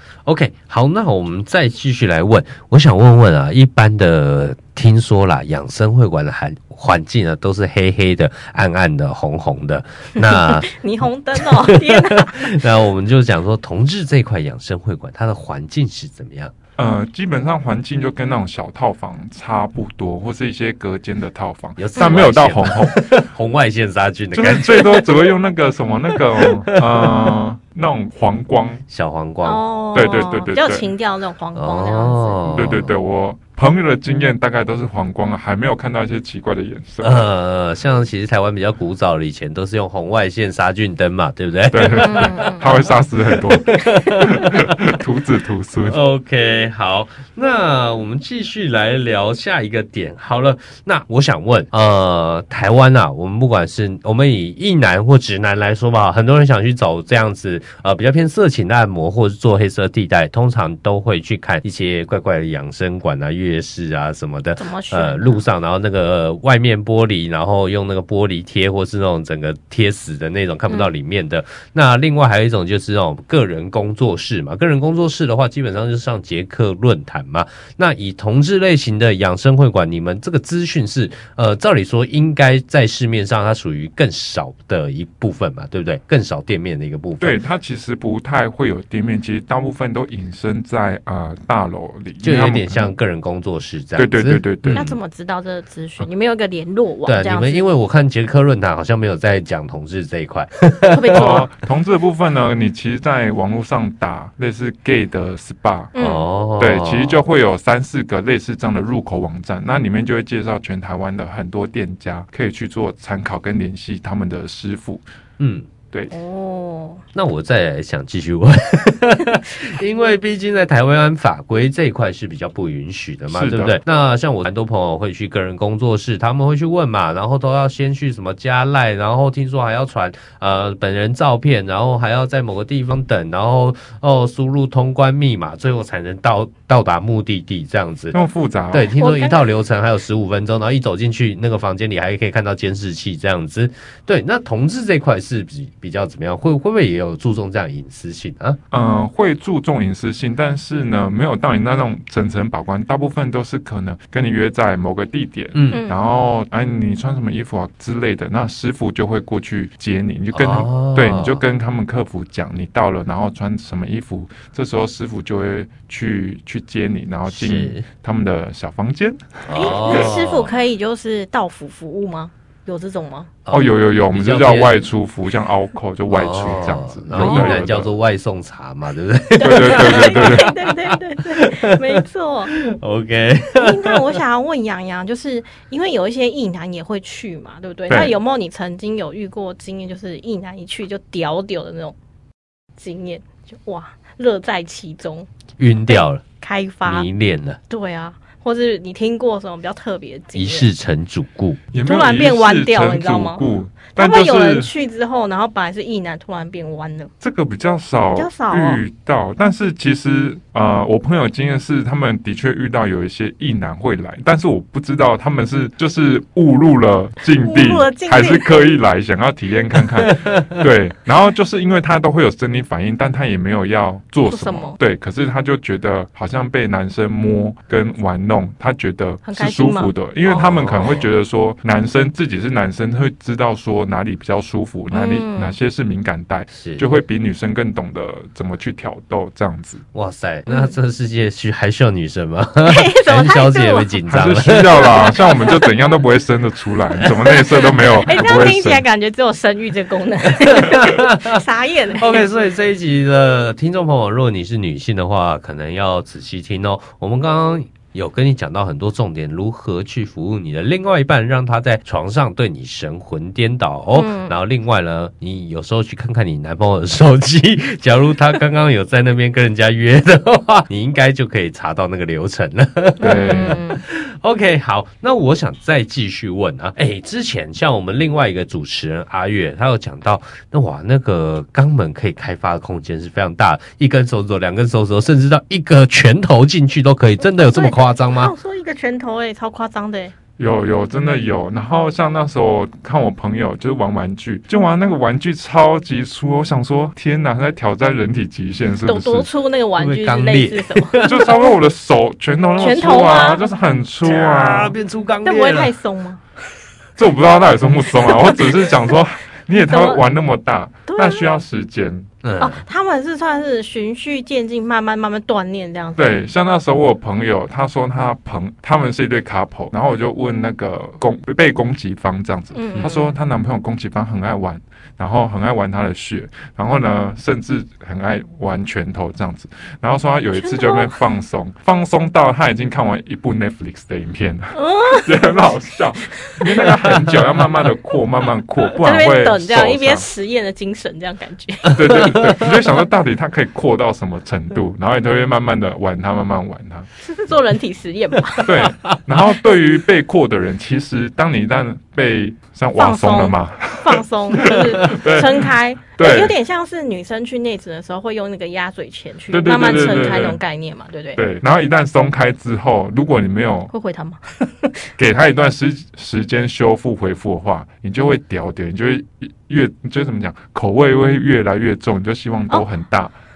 OK，好，那我们再继续来问，我想问问啊，一般的听说啦，养生会馆的环环境呢都是黑黑的、暗暗的、红红的。 那霓虹灯哦，天哪！那我们就讲说，同志这块养生会馆它的环境是怎么样？呃，基本上环境就跟那种小套房差不多，或是一些隔间的套房有紫，但没有到外线红红， 红外线杀菌的就感是觉，最多只会用那个什么那个呃那种黄光。小黄瓜。哦，对对对对比对较情调那种黄光这样哦，对对对，我朋友的经验大概都是黄光啊，还没有看到一些奇怪的颜色。呃，像其实台湾比较古早的，以前都是用红外线杀菌灯嘛，对不对？对，子。嗯它会杀死 很多 徒子徒孙。 OK，好，那我们继续来聊下一个点。好了，那我想问，呃，台湾啊，我们不管是我们以异男或直男来说吧，很多人想去走这样子，呃，比较偏色情的按摩或者是做黑色地带，通常都会去看一些怪怪的养生馆啊、月事啊什么的。怎么选？呃，路上，然后那个、呃外面玻璃，然后用那个玻璃贴，或是那种整个贴死的那种，看不到里面嗯的。那另外还有一种就是那种个人工作室嘛，个人工作室的话，基本上就是上捷克论坛嘛。那以同志类型的养生会馆，你们这个资讯是呃，照理说应该在市面上它属于更少的一部分嘛，对不对？更少店面的一个部分。对，，它其实不太会有店面，其实大部分都隐身在呃大楼里，就因为有他们点像个人工作室这样子。对对对对对要怎么知道这个资讯？你们有一个联络网，这嗯对，你样们子因为我看捷克论坛好像没有在讲同志这一块，会不会哦做？，同志的部分呢，你其实在网络上打类似 gay 的 SPA，、嗯，哦，对，其实就会有三四个类似这样的入口网站，那里面就会介绍全台湾的很多店家可以去做参考跟联系他们的师傅。嗯。对，哦，那我再来想继续问， 因为毕竟在台湾法规这一块是比较不允许的嘛，是的对不对？那像我很多朋友会去个人工作室，他们会去问嘛，然后都要先去什么加赖，然后听说还要传呃本人照片，然后还要在某个地方等，然后哦输入通关密码，最后才能到到达目的地这样子。那么复杂、对，，听我说一刚套流程还有十五分钟，然后一走进去那个房间里还可以看到监视器这样子。对，那同志这块是比比较怎么样？会会不会也有注重这样隐私性啊？嗯、会注重隐私性，但是呢，没有到你那种层层把关，大部分都是可能跟你约在某个地点。嗯，嗯然后，哎，你穿什么衣服啊之类的，那师傅就会过去接你，你就跟他们，哦对，你就跟他们客服讲你到了，然后穿什么衣服，这时候师傅就会去去接你，然后进是他们的小房间。哦那师傅可以就是到府服务吗？有这种 吗？哦，有有有，我们比较就叫偏外出服，像凹扣就外出这样子哦，有然后一的有男的叫做外送茶嘛，对不 对对对对对对对对，对对对对，没错。 ？OK，诶那我想要问洋洋，就是因为有一些异男也会去嘛，对不对？对那有没有你曾经有遇过经验，就是异男一去就屌屌的那种经验，就哇乐在其中，晕掉了，开发迷恋了，对啊，或是你听过什么比较特别的经一验？世成主顾。也没突有然一变弯世掉了成你知道主吗顾会但不会就有人是去之后，然后本来是异男，突然变弯了？这个比较少比较少哦嗯遇到，但是其实呃，我朋友经验是他们的确遇到有一些异男会来，但是我不知道他们是就是误入了境误入了地，境地还是刻意来想要体验看看。 对，然后就是因为他都会有生理反应，但他也没有要做做什什么么，对，可是他就觉得好像被男生摸跟玩弄，用，他觉得很是开舒心吗哦服的，因为他们可能会觉得说，男生自己是男生，会知道说哪里比较舒服，哪里嗯哪些是敏感带，是就会比女生更懂得怎么去挑逗这样子。哇塞，那这个世界需还需要 女生吗？怎么态陈嗯小姐度也啊会紧还张是了。需要啦， 像我们就怎样都不会生得 出来，怎么内射都没有，哎、都这不样会听起生来。感觉只有生育这个功能，傻眼、欸。 OK，所以这一集的听众朋友，如果你是女性的话，可能要仔细听哦。我们刚刚有跟你讲到很多重点，如何去服务你的另外一半，让他在床上对你神魂颠倒哦。嗯然后另外呢，你有时候去看看你男朋友的手机， 假如他刚刚有在那边跟人家约的话，你应该就可以查到那个流程了。对，嗯， OK，好，那我想再继续问啊，哎，之前像我们另外一个主持人阿月，他有讲到，那哇，那个肛门可以开发的空间是非常大的，一根手指头、两根手指头，甚至到一个拳头进去都可以，真的有这么夸张他吗有？说一个拳头、欸，哎，超夸张的、欸。有有真的有。然后像那时候看我朋友就是玩玩具，就玩那个玩具超级粗，我想说天哪，他在挑战人体极限是不多多是？出那个玩具会不是会类似什么？ 就差不多我的手拳头那么拳粗头啊，吗就是很粗啊。变粗肛但不会太松吗？这我不知道到底松不松啊，我只是想说。你也他怎么玩那么大，对啊那需要时间。嗯哦，，他们是算是循序渐进，慢慢慢慢锻炼这样子。对，像那时候我有朋友，他说他朋他们是一对 couple，然后我就问那个攻被攻击方这样子，嗯，嗯，她说她男朋友宫崎方很爱玩，然后很爱玩她的血，然后嗯呢，甚至很爱玩拳头这样子。然后说她有一次就在那边放松，放松到她已经看完一部 Netflix 的影片了，哦 觉得很好 笑，因为那个很久，要慢慢的扩，慢慢扩，不在然那会边等这样，受一边伤实验的精神这样感觉。对对对，你就想说到底它可以扩到什么程度，嗯然后你就会慢慢的玩它，慢慢玩它。是做人体实验吧？ 对，然后对于被扩的人，其实当你一旦被像挖松了嘛，放松，就是撑开，对欸有点像是女生去内诊的时候会用那个鸭嘴钳去对对对慢慢对对撑对开对那种概念嘛，对不对？对，然后一旦松开之后，如果你没有会回弹吗？给他一段时时间修复恢复的话，你就会屌点，你就会越你就怎么讲，口味会越来越重，你就希望都很大。